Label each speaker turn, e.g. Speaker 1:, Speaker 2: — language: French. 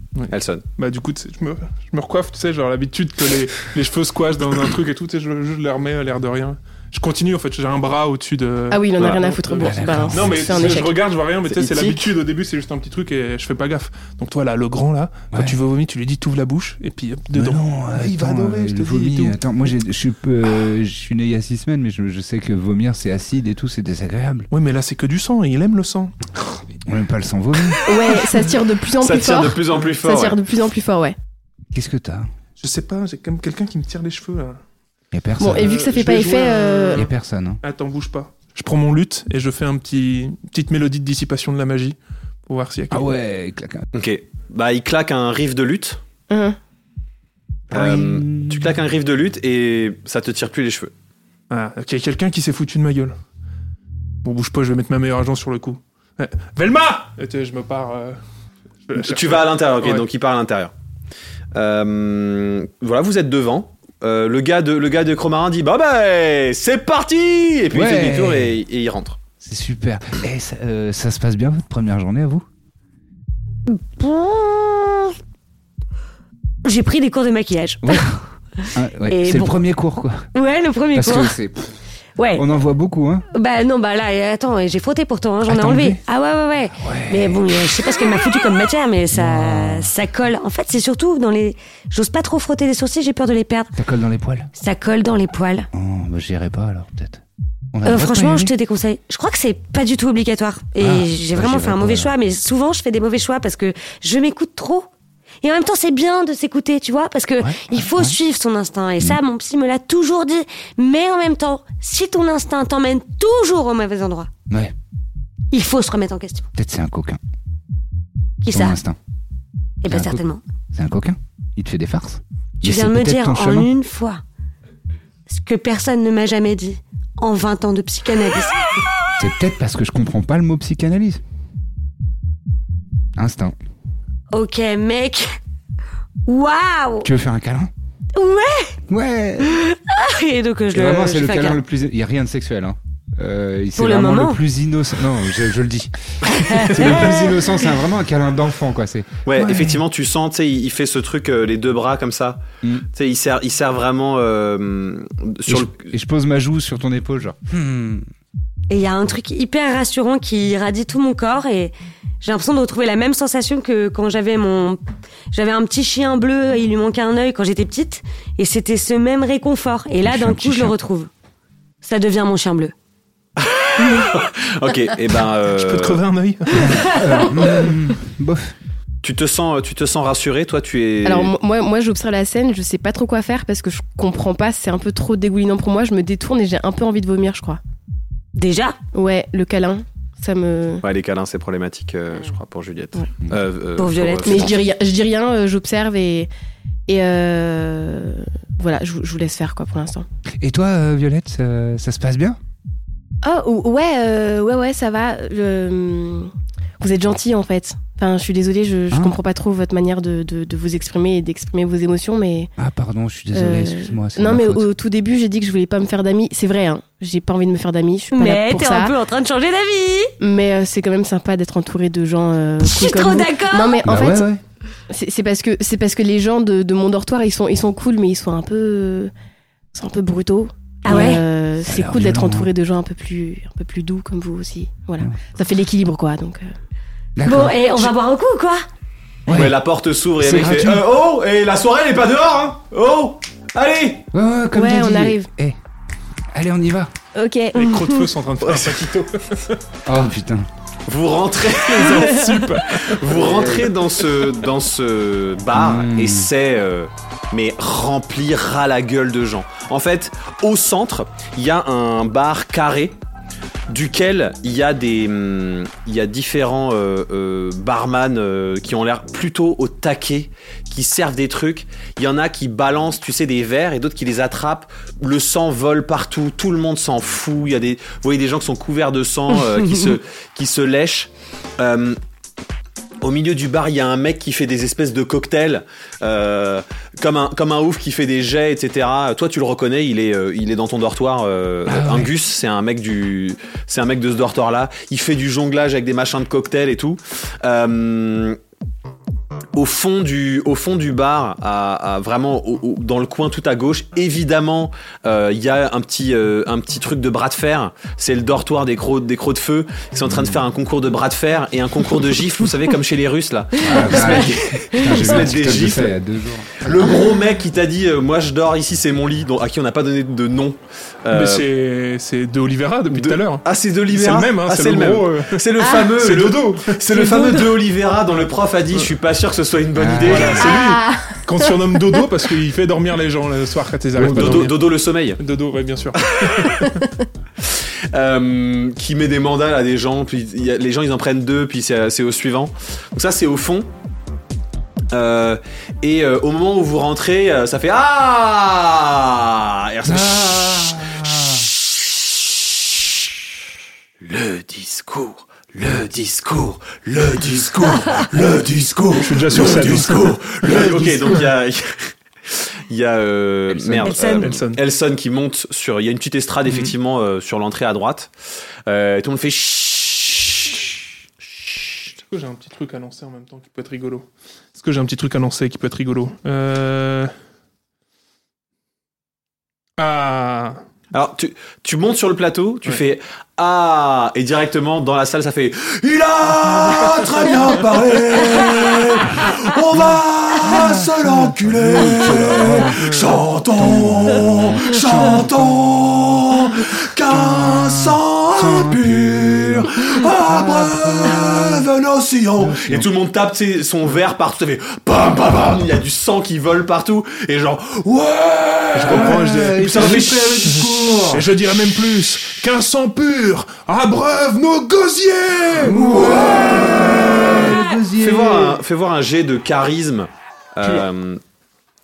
Speaker 1: Ouais.
Speaker 2: Elle sonne.
Speaker 1: Bah, du coup, tu sais, je me, je me recoiffe, tu sais, genre l'habitude que les, les cheveux squashent dans un truc et tout, tu sais, je, je les remets à l'air de rien. Je continue, en fait, j'ai un bras au-dessus de.
Speaker 3: Ah oui, il en a
Speaker 2: Voilà.
Speaker 3: rien à foutre. Bon,
Speaker 4: Ah,
Speaker 3: bah,
Speaker 4: d'accord.
Speaker 1: Non, mais
Speaker 3: c'est
Speaker 1: tu
Speaker 3: un
Speaker 1: sais, je
Speaker 3: échec.
Speaker 1: regarde, je vois rien, mais tu sais,
Speaker 2: C'est
Speaker 1: c'est
Speaker 2: ici.
Speaker 1: l'habitude. Au début, c'est juste un petit truc et je fais pas gaffe. Donc, toi, là, le grand, là, quand
Speaker 4: Ouais.
Speaker 1: tu veux vomir, tu lui dis, t'ouvres la bouche et puis hop,
Speaker 4: Mais
Speaker 1: dedans.
Speaker 4: non,
Speaker 1: Ah, il va
Speaker 4: attends,
Speaker 1: adorer,
Speaker 4: euh,
Speaker 1: je te
Speaker 4: le
Speaker 1: dis, et
Speaker 4: vomi,
Speaker 1: tout.
Speaker 4: Attends, moi, j'ai- je suis, euh, je suis né il y a six semaines, mais je, je sais que vomir, c'est acide et tout, c'est désagréable.
Speaker 1: Oui, mais là, c'est que du sang et il aime le sang.
Speaker 4: On n'aime pas le sang vomi.
Speaker 3: Ouais, ça tire de plus en
Speaker 2: Ça
Speaker 3: plus
Speaker 2: tire
Speaker 3: fort.
Speaker 2: de plus en plus
Speaker 3: Ça
Speaker 2: fort.
Speaker 3: tire de plus en plus fort, ouais.
Speaker 4: Qu'est-ce que t'as
Speaker 1: Je sais pas, j'ai quand même quelqu'un qui me tire les cheveux là.
Speaker 4: Y'a personne.
Speaker 3: Bon, et
Speaker 1: euh,
Speaker 3: vu que ça fait
Speaker 1: je
Speaker 3: pas
Speaker 1: vais jouer
Speaker 3: effet,
Speaker 1: un-
Speaker 3: euh,
Speaker 4: Y a personne. hein.
Speaker 1: Attends, bouge pas. Je prends mon luth et je fais un petit petite mélodie de dissipation de la magie pour voir s'il y a
Speaker 4: Ah
Speaker 1: quelqu'un.
Speaker 4: ouais, claque.
Speaker 2: ouais. Ok. Bah, il claque un riff de lutte.
Speaker 3: hein.
Speaker 2: Euh, tu claques un riff de lutte et ça te tire plus les cheveux.
Speaker 1: Ah, ok, quelqu'un qui s'est foutu de ma gueule. Bon, bouge pas, je vais mettre ma meilleure agence sur le coup. Eh, Velma Et tu sais, Je me pars. euh, je vais la
Speaker 2: Tu
Speaker 1: chercher.
Speaker 2: vas à l'intérieur, ok,
Speaker 1: Ouais.
Speaker 2: donc il part à l'intérieur. Euh, voilà, vous êtes devant. Euh, le gars de le gars de Cromarin dit bah bah c'est parti et puis il fait
Speaker 4: Ouais.
Speaker 2: demi-tour et, et il rentre.
Speaker 4: C'est super. Eh, ça, euh, ça se passe bien votre première journée à vous
Speaker 5: J'ai pris des cours de maquillage.
Speaker 4: Ah, ouais,
Speaker 5: Et
Speaker 4: C'est
Speaker 5: bon.
Speaker 4: le premier cours quoi.
Speaker 5: Ouais, le premier
Speaker 4: Parce
Speaker 5: cours.
Speaker 4: que c'est. pff,
Speaker 5: Ouais.
Speaker 4: On en voit beaucoup hein.
Speaker 5: Bah non, bah là, euh, attends, j'ai frotté pourtant, hein, j'en
Speaker 4: Ah,
Speaker 5: ai
Speaker 4: t'as
Speaker 5: enlevé.
Speaker 4: enlevé
Speaker 5: Ah ouais, ouais, ouais. Mais bon, euh, je sais pas ce qu'elle m'a foutu comme matière, mais ça, ça colle. En fait, c'est surtout dans les. J'ose pas trop frotter les sourcils, j'ai peur de les perdre.
Speaker 4: Ça colle dans les poils.
Speaker 5: Ça colle dans les poils.
Speaker 4: Oh, bah j'irai pas alors peut-être.
Speaker 5: Euh,
Speaker 4: On a le droit de pas
Speaker 5: franchement,
Speaker 4: y
Speaker 5: je te
Speaker 4: aller
Speaker 5: déconseille. Je crois que c'est pas du tout obligatoire. Et
Speaker 4: Ah,
Speaker 5: j'ai
Speaker 4: bah,
Speaker 5: vraiment
Speaker 4: j'irai
Speaker 5: fait un
Speaker 4: pas,
Speaker 5: mauvais
Speaker 4: alors.
Speaker 5: choix, mais souvent je fais des mauvais choix parce que je m'écoute trop. Et en même temps, c'est bien de s'écouter, tu vois, parce que
Speaker 4: Ouais,
Speaker 5: il
Speaker 4: ouais,
Speaker 5: faut
Speaker 4: ouais. Mm.
Speaker 5: suivre son instinct. Et ça, mon psy me l'a toujours dit. Mais en même temps, si ton instinct t'emmène toujours au mauvais endroit,
Speaker 4: Ouais,
Speaker 5: il faut se remettre en question.
Speaker 4: peut-être c'est un coquin.
Speaker 5: Qui
Speaker 4: Ton
Speaker 5: ça
Speaker 4: instinct.
Speaker 5: Eh ben
Speaker 4: Un peu.
Speaker 5: certainement.
Speaker 4: C'est un coquin. Il te fait des farces.
Speaker 5: Tu viens
Speaker 4: Mais c'est
Speaker 5: de me
Speaker 4: peut-être
Speaker 5: dire
Speaker 4: ton
Speaker 5: en
Speaker 4: chemin.
Speaker 5: une fois ce que personne ne m'a jamais dit en 20 ans de psychanalyse.
Speaker 4: C'est peut-être parce que je comprends pas le mot psychanalyse. Instinct.
Speaker 5: ok, mec. Waouh
Speaker 4: Tu veux faire un câlin
Speaker 5: Ouais
Speaker 4: Ouais.
Speaker 5: Et donc euh, je
Speaker 4: Et
Speaker 5: le
Speaker 4: vraiment,
Speaker 5: je
Speaker 4: c'est le
Speaker 5: fais un
Speaker 4: câlin
Speaker 5: câlin.
Speaker 4: le plus. Il n'y a rien de sexuel. Hein. Euh, c'est
Speaker 5: le
Speaker 4: vraiment
Speaker 5: moment.
Speaker 4: le plus innocent. Non, je, je le dis. c'est le plus innocent. C'est un- vraiment un câlin d'enfant, quoi. C'est.
Speaker 2: Ouais, effectivement, tu sens, tu sais, il il fait ce truc euh, les deux bras comme ça.
Speaker 4: Mm.
Speaker 2: Tu sais, il sert il sert vraiment euh, sur
Speaker 4: et,
Speaker 2: le
Speaker 4: je, et je pose ma joue sur ton épaule, genre. Hmm.
Speaker 5: Et il y a un truc hyper rassurant qui irradie tout mon corps et J'ai l'impression de retrouver la même sensation que quand j'avais mon, j'avais un petit chien bleu et il lui manquait un œil quand j'étais petite, et c'était ce même réconfort. Et là,
Speaker 4: Je suis
Speaker 5: d'un
Speaker 4: un
Speaker 5: coup,
Speaker 4: petit
Speaker 5: je le
Speaker 4: chien.
Speaker 5: retrouve. Ça devient mon chien bleu.
Speaker 2: Ok, et ben. euh,
Speaker 1: Je peux te crever un œil
Speaker 4: Euh, mm, bof.
Speaker 2: tu te sens, tu te sens rassuré, toi, tu es.
Speaker 3: Alors mo- moi, moi j'observe la scène, je sais pas trop quoi faire parce que je comprends pas, c'est un peu trop dégoulinant pour moi, je me détourne et j'ai un peu envie de vomir, je crois.
Speaker 5: Déjà,
Speaker 3: Ouais, le câlin, ça me...
Speaker 2: Ouais, les câlins, c'est problématique, euh, je crois, pour Juliette.
Speaker 3: Ouais.
Speaker 2: Euh, euh,
Speaker 5: Pour Violette.
Speaker 3: Mais je dis rien, je dis rien, euh, j'observe et... Et euh, voilà, je, vous- je vous laisse faire quoi pour l'instant.
Speaker 4: Et toi, euh, Violette, ça, ça se passe bien
Speaker 3: Oh ou- ouais, euh, ouais, ouais, ça va. euh, vous êtes gentil en fait. Enfin, je suis désolée, je, je
Speaker 4: Hein
Speaker 3: comprends pas trop votre manière de, de- de vous exprimer et d'exprimer vos émotions, mais
Speaker 4: Ah, pardon, je suis désolé,
Speaker 3: Euh,
Speaker 4: excuse-moi. c'est
Speaker 3: Non,
Speaker 4: ma
Speaker 3: mais
Speaker 4: faute.
Speaker 3: au tout début, j'ai dit que je voulais pas me faire d'amis. C'est vrai, hein. J'ai pas envie de me faire d'amis. Je suis pas là
Speaker 5: mais
Speaker 3: pour
Speaker 5: t'es
Speaker 3: ça.
Speaker 5: un peu en train de changer d'avis.
Speaker 3: Mais euh, c'est quand même sympa d'être entouré de gens. euh,
Speaker 5: Je suis
Speaker 3: cool comme
Speaker 5: trop
Speaker 3: vous.
Speaker 5: d'accord.
Speaker 3: Non, mais en
Speaker 4: Bah
Speaker 3: fait,
Speaker 4: ouais, ouais.
Speaker 3: c'est c'est parce que c'est parce que les gens de, de mon dortoir, ils sont ils sont cool, mais ils sont un peu euh, ils sont un peu brutaux.
Speaker 5: Ah
Speaker 3: Et,
Speaker 5: ouais.
Speaker 3: euh,
Speaker 4: Ça a
Speaker 3: C'est
Speaker 4: l'air
Speaker 3: cool d'être
Speaker 4: violent, hein.
Speaker 3: entouré de gens un peu plus un peu plus doux comme vous aussi. Voilà.
Speaker 4: Ouais.
Speaker 3: Ça fait l'équilibre quoi. Donc. euh.
Speaker 5: Bon,
Speaker 4: D'accord.
Speaker 5: et on va boire un coup ou quoi
Speaker 4: Ouais.
Speaker 2: Ouais, la porte s'ouvre et
Speaker 4: C'est
Speaker 2: elle fait
Speaker 4: gratuit.
Speaker 2: euh, Oh Et la soirée, elle est pas dehors, hein Oh Allez
Speaker 4: Ouais, ouais, comme
Speaker 3: Ouais,
Speaker 4: t'as
Speaker 3: on
Speaker 4: dit.
Speaker 3: arrive.
Speaker 4: Eh, Allez, on y va.
Speaker 3: Ok.
Speaker 1: Les crocs de feu sont en train de faire un paquito.
Speaker 4: Oh putain.
Speaker 2: Vous rentrez dans, vous rentrez dans ce dans ce bar
Speaker 4: Mm.
Speaker 2: et c'est euh, mais rempli ras la gueule de gens. En fait, au centre, il y a un bar carré duquel il y a des hum, il y a différents euh, euh, barman euh, qui ont l'air plutôt au taquet, qui servent des trucs. Il y en a qui balancent, tu sais, des verres et d'autres qui les attrapent. Le sang vole partout, tout le monde s'en fout. Il y a des vous voyez des gens qui sont couverts de sang, euh, qui se qui se lèchent. Euh, au milieu du bar, il y a un mec qui fait des espèces de cocktails, euh, comme, un, comme un ouf qui fait des jets, etc. Toi, tu le reconnais, il est, euh, il est dans ton dortoir. euh,
Speaker 4: Ah ouais.
Speaker 2: Angus, c'est un mec du, c'est un mec de ce dortoir-là. Il fait du jonglage avec des machins de cocktails et tout. Euh, au fond du, au fond du bar, à, à vraiment au- au- dans le coin tout à gauche, évidemment, euh, il y a un petit, euh, un petit truc de bras de fer. C'est le dortoir des crocs, des crocs de feu qui sont en train de faire un concours de bras de fer et un concours de gifles, vous savez, comme chez les Russes là.
Speaker 4: Ah, bah, putain,
Speaker 2: ils
Speaker 4: J'ai
Speaker 2: se
Speaker 4: vu un
Speaker 2: mettent des
Speaker 4: TikTok de
Speaker 2: gifles.
Speaker 4: ça il y a deux jours.
Speaker 2: Le gros mec qui t'a dit, euh, moi je dors ici, c'est mon lit, donc, à qui on n'a pas donné de nom. Euh,
Speaker 1: Mais c'est- c'est de Oliveira depuis
Speaker 2: de-
Speaker 1: tout à l'heure. hein.
Speaker 2: Ah, c'est de
Speaker 1: C'est
Speaker 2: Oliveira.
Speaker 1: le même, hein,
Speaker 2: Ah,
Speaker 1: c'est le gros. euh,
Speaker 2: C'est le fameux.
Speaker 1: C'est le dos
Speaker 2: C'est le fameux de Oliveira dont le prof a dit, je suis pas sûr que ce soit une bonne
Speaker 4: Ah,
Speaker 2: idée. Euh,
Speaker 4: voilà.
Speaker 2: C'est lui.
Speaker 1: qu'on surnomme Dodo parce qu'il fait dormir les gens le soir quand ils arrivent pas à
Speaker 2: Dodo,
Speaker 1: dormir.
Speaker 2: Dodo le sommeil.
Speaker 1: Dodo, ouais, bien sûr.
Speaker 2: Euh, qui met des mandales à des gens, puis il y a- les gens ils en prennent deux, puis c'est c'est au suivant. Donc ça c'est au fond. Euh, et euh, au moment où vous rentrez, euh, ça fait ah, et alors ça fait Chut le discours. Le discours, le discours, le discours. Je suis
Speaker 1: déjà sur
Speaker 2: le
Speaker 1: scène.
Speaker 2: Discours, le ok, donc il y a, il y a euh,
Speaker 1: Elson.
Speaker 2: merde,
Speaker 5: Elson.
Speaker 2: euh,
Speaker 1: Nelson.
Speaker 2: Elson qui monte sur. Il y a une petite estrade effectivement euh, sur l'entrée à droite. Euh, tout le monde fait. chut, chut.
Speaker 1: Est-ce que j'ai un petit truc à lancer en même temps qui peut être rigolo Est-ce que j'ai un petit truc à lancer qui peut être rigolo Euh. Ah
Speaker 2: Alors tu, tu montes sur le plateau, tu fais ah et directement dans la salle ça fait il a très bien parlé. On va se l'enculer. Chantons, chantons qu'un sang pur abreuve nos sillons. Et tout le monde tape tu sais, son verre partout. Ça fait bam bam bam. Il y a du sang qui vole partout et genre ouais.
Speaker 1: Je comprends, je dis-
Speaker 2: Et ça fait chier le discours.
Speaker 1: Et je dirais même plus qu'un sang pur abreuve nos gosiers
Speaker 2: Fais
Speaker 1: Mmh.
Speaker 2: voir, un, fais voir un jet de charisme. euh,